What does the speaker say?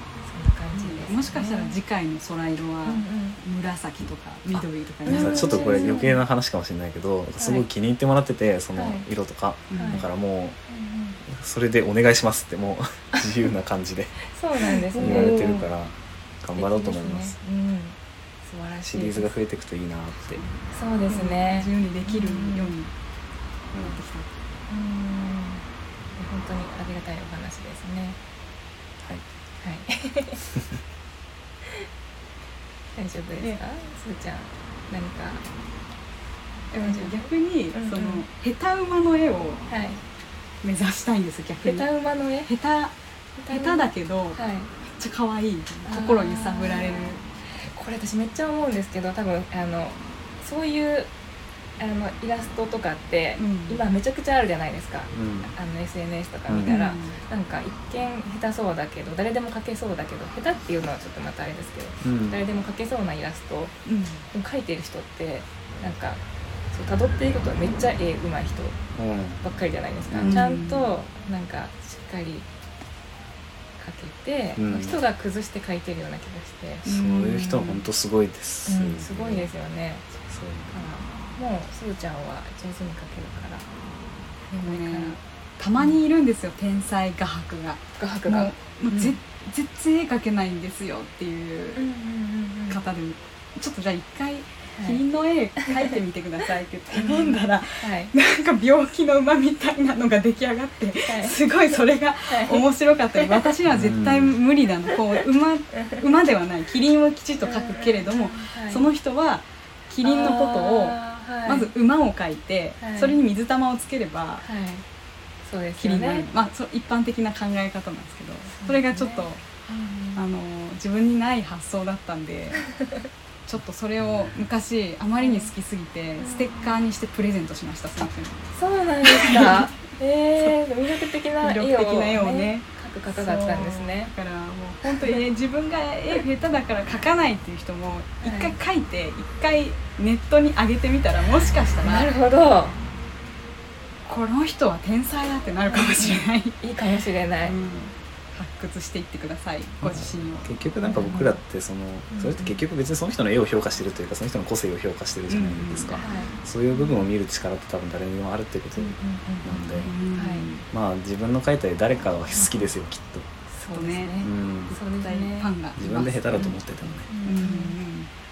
んな感じです、もしかしたら次回の空色は紫とか緑とかちょっとこれ余計な話かもしれないけどすごい気に入ってもらっててそのはい。色とか、うん。だからもうそれでお願いしますってもう 自由な感じでそうなんですね。言われてるから頑張ろうと思います。うん。素晴らしいシリーズが増えていくといいなって。そうですね。自由にできるようになってきうん。本当にありがたいお話ですね。はい。はい。大丈夫ですか？すーちゃん何か？たでも逆にうんうん。その下手馬の絵をはい。目指したいんです逆に。下手馬の絵？下手下手だけどめっはいちゃ可愛い心揺さぶられる。これ私めっちゃ思うんですけど多分あのそういうあのイラストとかって、うん。今めちゃくちゃあるじゃないですか。うん。あの SNS とか見たら、うん。なんか一見下手そうだけど誰でも描けそうだけど下手っていうのはちょっとまたあれですけどうん。誰でも描けそうなイラスト。をうん。描いてる人ってなんかそう辿っていくとめっちゃ絵上手い人うん。ばっかりじゃないですか、うん。ちゃんとなんかしっかり描けて、うん。人が崩して描いてるような気がして、そういう人は本当すごいです、うんすごいですよね。そうもうすずちゃんは上手に描けるからでもね上たまにいるんですよ天才画伯が。画伯が。もうもうん。全然絵描けないんですよっていう方でもちょっとじゃあ一回はい。キリンの絵描いてみてくださいって頼んだらはい。なんか病気の馬みたいなのが出来上がってはい。すごいそれがはい。面白かったり私には絶対無理だなこう馬馬ではないキリンをきちっと描くけれどもはい。その人はキリンのことをはい。まず馬を描いてはい。それに水玉をつければはい。そうですよね。まあそう一般的な考え方なんですけどそれがちょっとうん。あの自分にない発想だったんで ちょっとそれを昔あまりに好きすぎてステッカーにしてプレゼントしましたそうなんですか。えー、魅力的な絵を,、魅力的な絵をね描く方だったんですね。だからもう本当にね 自分が絵下手だから描かないっていう人も一回描いて一回ネットに上げてみたらもしかしたなるらほど。この人は天才だってなるかもしれない、いいかもしれない、うん発掘していってください。ご自身を。結局なんか僕らってそのうん。それって結局別にその人の絵を評価してるというかその人の個性を評価してるじゃないですか、はい。そういう部分を見る力って多分誰にもあるってこと。うんうんなんで、まあ自分の描いた絵誰かは好きですよきっと、そうですね。ねうん、そうですね。ファンが自分で下手だと思っててもね、うんうんうん。